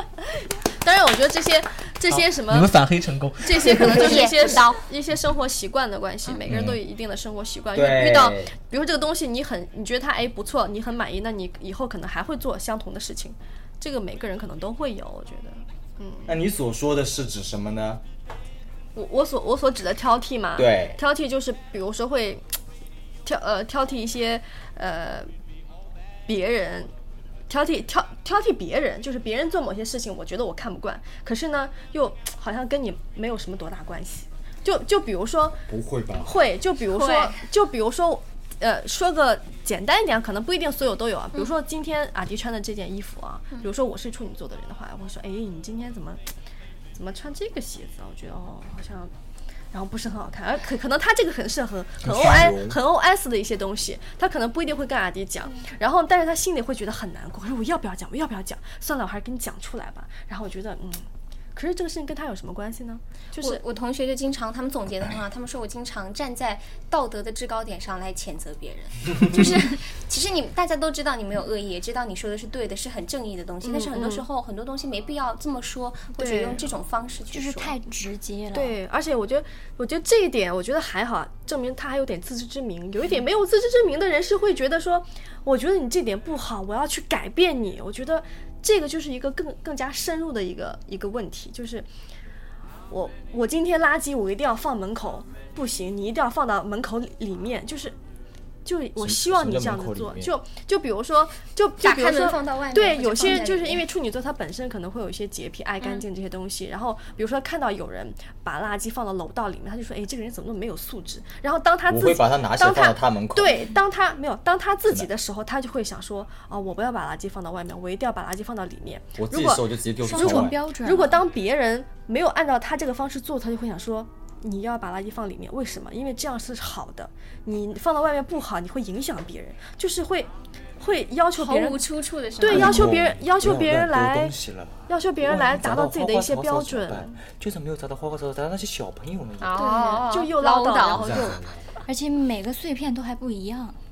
当然我觉得这些这些什么你们反黑成功，这些可能就是一些不刀一些生活习惯的关系，每个人都有一定的生活习惯。嗯遇对遇到，比如这个东西你很你觉得它哎不错，你很满意，那你以后可能还会做相同的事情。这个每个人可能都会有，我觉得。那你所说的是指什么呢？我我所我所指的挑剔嘛，对挑剔就是比如说会挑呃挑剔一些呃别人。挑剔挑挑剔别人，就是别人做某些事情，我觉得我看不惯，可是呢，又好像跟你没有什么多大关系。就就比如说，不会吧？会，就比如会说，就比如说，呃，说个简单一点，可能不一定所有都有啊。嗯比如说今天阿迪穿的这件衣服啊，比如说我是处女座的人的话，我会说，哎，你今天怎么怎么穿这个鞋子啊？我觉得哦，好像。然后不是很好看，而可可能他这个很适合很 O 虚 I 荣很 O S 的一些东西，他可能不一定会跟阿迪讲，嗯然后但是他心里会觉得很难过，说我要不要讲，我要不要讲？算了，我还是跟你讲出来吧。然后我觉得嗯，可是这个事情跟他有什么关系呢？就我是我同学就经常，他们总结的很好，他们说我经常站在道德的制高点上来谴责别人，就是其实你大家都知道你没有恶意，也知道你说的是对的，是很正义的东西，但是很多时候、很多东西没必要这么说，或者对用这种方式去就说，是太直接了。，对，而且我觉得，我觉得这一点，我觉得还好，证明他还有点自知之明。有一嗯点没有自知之明的人是会觉得说，我觉得你这点不好，我要去改变你。我觉得这个就是一个更更加深入的一个一个问题，就是我我今天垃圾我一定要放门口，不行，你一定要放到门口里里面，就是。就我什希望什你么这叫样门子口里做，面就就比如说，就就打比开如门说放到外面对，或者有些放人在就是里因面为处女座她本身可能会有一些洁癖、爱干嗯净这些东西，然后比如说看到有人把垃圾放到楼道里面，他就说：“哎，这个人怎么那么没有素质？”然后当他我自会己把它拿起来当放到他门口对，当他没有当他自己的时候，他就会想说：“哦，我不要把垃圾放到外面，我一定要把垃圾放到里面。”我自如己果手就直接丢出双窗重外。标准。如果当别人没有按照他这个方式做，他就会想说。你要把垃圾放里面，为什么？因为这样是好的，你放到外面不好，你会影响别人，就是会会要求毫别人无出处的时候，对要求别人哎呦要求不别要人乱丢来东西了要求别人来达到自己的一些标准，啊就是没有砸到花花草草，砸到那些小朋友们。哦，就又唠叨，然后又而且每个碎片都还不一样，